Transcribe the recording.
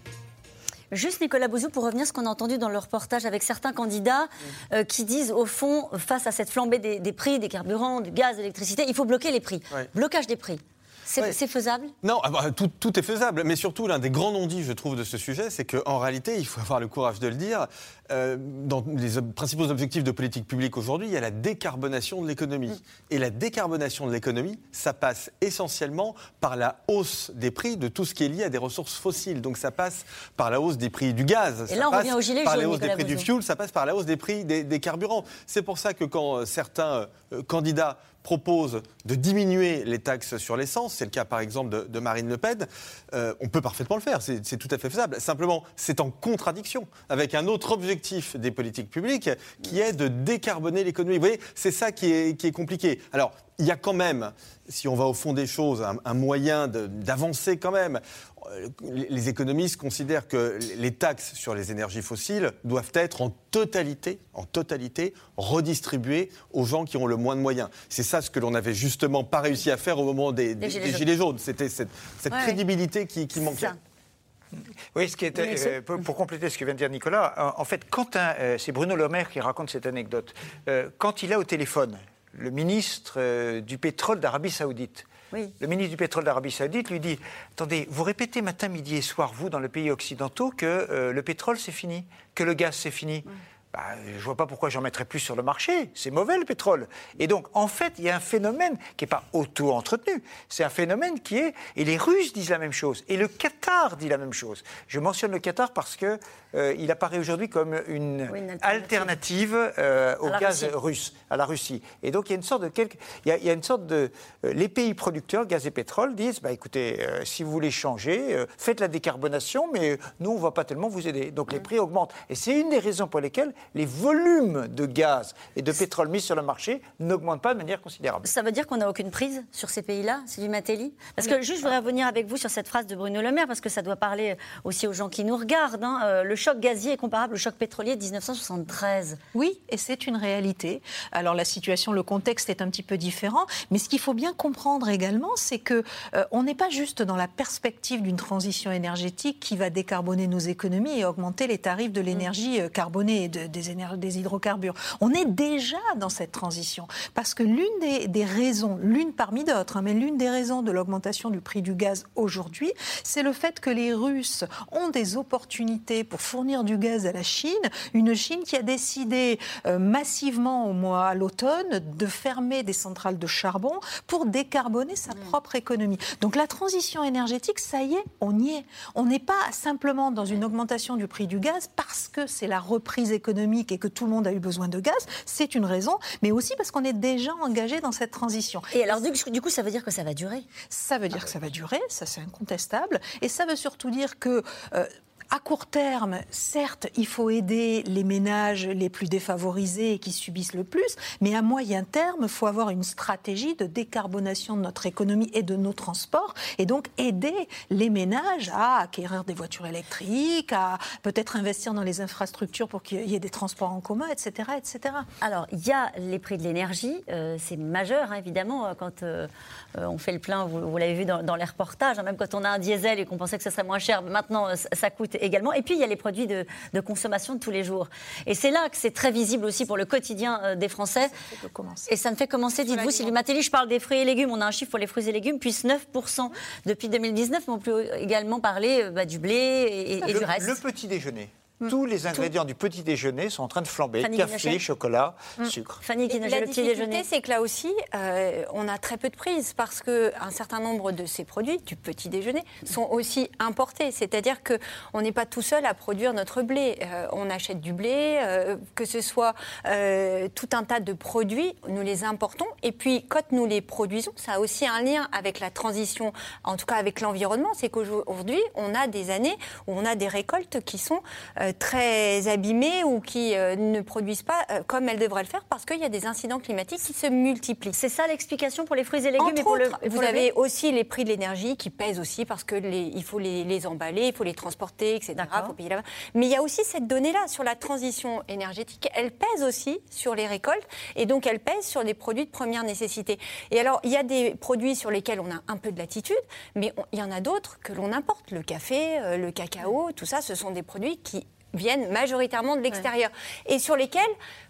Juste Nicolas Bouzou, pour revenir à ce qu'on a entendu dans le reportage avec certains candidats euh, qui disent, au fond, face à cette flambée des, prix, des carburants, du gaz, de l'électricité, il faut bloquer les prix. Blocage des prix. C'est faisable? Non, ah bah, tout, est faisable. Mais surtout, l'un des grands non-dits, je trouve, de ce sujet, c'est qu'en réalité, il faut avoir le courage de le dire, euh, dans les principaux objectifs de politique publique aujourd'hui, il y a la décarbonation de l'économie. Mm. Et la décarbonation de l'économie, ça passe essentiellement par la hausse des prix de tout ce qui est lié à des ressources fossiles. Donc ça passe par la hausse des prix du gaz. Et là, on revient au gilet par la hausse des prix du fuel, ça passe par la hausse des prix des, carburants. C'est pour ça que quand euh, certains euh, candidats propose de diminuer les taxes sur l'essence, c'est le cas par exemple de, Marine Le Pen, euh, on peut parfaitement le faire, c'est tout à fait faisable. Simplement, c'est en contradiction avec un autre objectif des politiques publiques qui est de décarboner l'économie. Vous voyez, c'est ça qui est, compliqué. Il y a quand même, si on va au fond des choses, un, moyen d'avancer quand même. Euh, les économistes considèrent que les taxes sur les énergies fossiles doivent être en totalité, en totalité redistribuées aux gens qui ont le moins de moyens. C'est ça ce que l'on n'avait justement pas réussi à faire au moment des, gilets, jaunes. C'était cette, crédibilité qui, manquait. Oui, ce qui est, euh, pour, compléter ce que vient de dire Nicolas, en, fait, quand euh, c'est Bruno Le Maire qui raconte cette anecdote. quand il a au téléphone le ministre euh, du pétrole d'Arabie Saoudite. Le ministre du pétrole d'Arabie Saoudite lui dit Attendez, vous répétez matin, midi et soir, vous, dans les pays occidentaux, que euh, le pétrole c'est fini, que le gaz c'est fini. Bah, je ne vois pas pourquoi j'en mettrais plus sur le marché. C'est mauvais le pétrole. Et donc, en fait, il y a un phénomène qui n'est pas auto-entretenu. C'est un phénomène qui est. Et les Russes disent la même chose. Et le Qatar dit la même chose. Je mentionne le Qatar parce qu'il euh, apparaît aujourd'hui comme une, alternative, euh, au gaz russe, à la Russie. Et donc, il y a une sorte de. Quelque, il, y a, une sorte de euh, les pays producteurs, gaz et pétrole, disent bah, écoutez, si vous voulez changer, faites la décarbonation, mais nous, on ne va pas tellement vous aider. Donc, les prix augmentent. Et c'est une des raisons pour lesquelles les volumes de gaz et de pétrole mis sur le marché n'augmentent pas de manière considérable. Ça veut dire qu'on n'a aucune prise sur ces pays-là C'est du Matéli Parce que juste, je voudrais revenir avec vous sur cette phrase de Bruno Le Maire, parce que ça doit parler aussi aux gens qui nous regardent. Hein. Euh, le choc gazier est comparable au choc pétrolier de 1973. Oui, et c'est une réalité. Alors la situation, le contexte est un petit peu différent, mais ce qu'il faut bien comprendre également, c'est que euh, on n'est pas juste dans la perspective d'une transition énergétique qui va décarboner nos économies et augmenter les tarifs de l'énergie euh, carbonée et de des, des hydrocarbures. On est déjà dans cette transition parce que l'une des, des, raisons, l'une parmi d'autres, hein, mais l'une des raisons de l'augmentation du prix du gaz aujourd'hui, c'est le fait que les Russes ont des opportunités pour fournir du gaz à la Chine, une Chine qui a décidé euh, massivement au mois à l'automne de fermer des centrales de charbon pour décarboner sa propre économie. Donc la transition énergétique, ça y est, on y est. On n'est pas simplement dans une augmentation du prix du gaz parce que c'est la reprise économique et que tout le monde a eu besoin de gaz, c'est une raison, mais aussi parce qu'on est déjà engagé dans cette transition. Et alors du coup, ça veut dire que ça va durer? Ça veut dire que ça va durer, ça c'est incontestable, et ça veut surtout dire que euh, à court terme, certes, il faut aider les ménages les plus défavorisés et qui subissent le plus, mais à moyen terme, il faut avoir une stratégie de décarbonation de notre économie et de nos transports, et donc aider les ménages à acquérir des voitures électriques, à peut-être investir dans les infrastructures pour qu'il y ait des transports en commun, etc. etc. Alors, il y a les prix de l'énergie, euh, c'est majeur, hein, évidemment, euh, quand euh, on fait le plein, vous, l'avez vu dans, les reportages, hein, même quand on a un diesel et qu'on pensait que ça serait moins cher, maintenant ça coûte également. Et puis, il y a les produits de, consommation de tous les jours. Et c'est là que c'est très visible aussi pour le quotidien euh, des Français. Et ça ne fait commencer, dites-vous, Sylvie Matéli, je parle des fruits et légumes. On a un chiffre pour les fruits et légumes, puis 9% depuis 2019, mais on peut également parler euh, bah, du blé et, du reste. Le petit déjeuner. Mm. Tous les ingrédients du petit déjeuner sont en train de flamber. Café, chocolat, mm. sucre. Fanny la difficulté, c'est que là aussi, euh, on a très peu de prise parce qu'un certain nombre de ces produits du petit déjeuner sont aussi importés. C'est-à-dire qu'on n'est pas tout seul à produire notre blé. Euh, on achète du blé, euh, que ce soit tout un tas de produits, nous les importons. Et puis, quand nous les produisons, ça a aussi un lien avec la transition, en tout cas avec l'environnement. C'est qu'aujourd'hui, on a des années où on a des récoltes qui sont très abîmées ou qui euh, ne produisent pas euh, comme elles devraient le faire parce qu'il y a des incidents climatiques qui se multiplient. C'est ça l'explication pour les fruits et légumes et pour le, Vous avez aussi les prix de l'énergie qui pèsent aussi parce que il faut les, emballer, il faut les transporter, etc. Faut payer Mais il y a aussi cette donnée-là sur la transition énergétique. Elle pèse aussi sur les récoltes et donc elle pèse sur des produits de première nécessité. Et alors il y a des produits sur lesquels on a un peu de latitude, mais il y en a d'autres que l'on importe. Le café, euh, le cacao, tout ça, ce sont des produits qui viennent majoritairement de l'extérieur et sur lesquels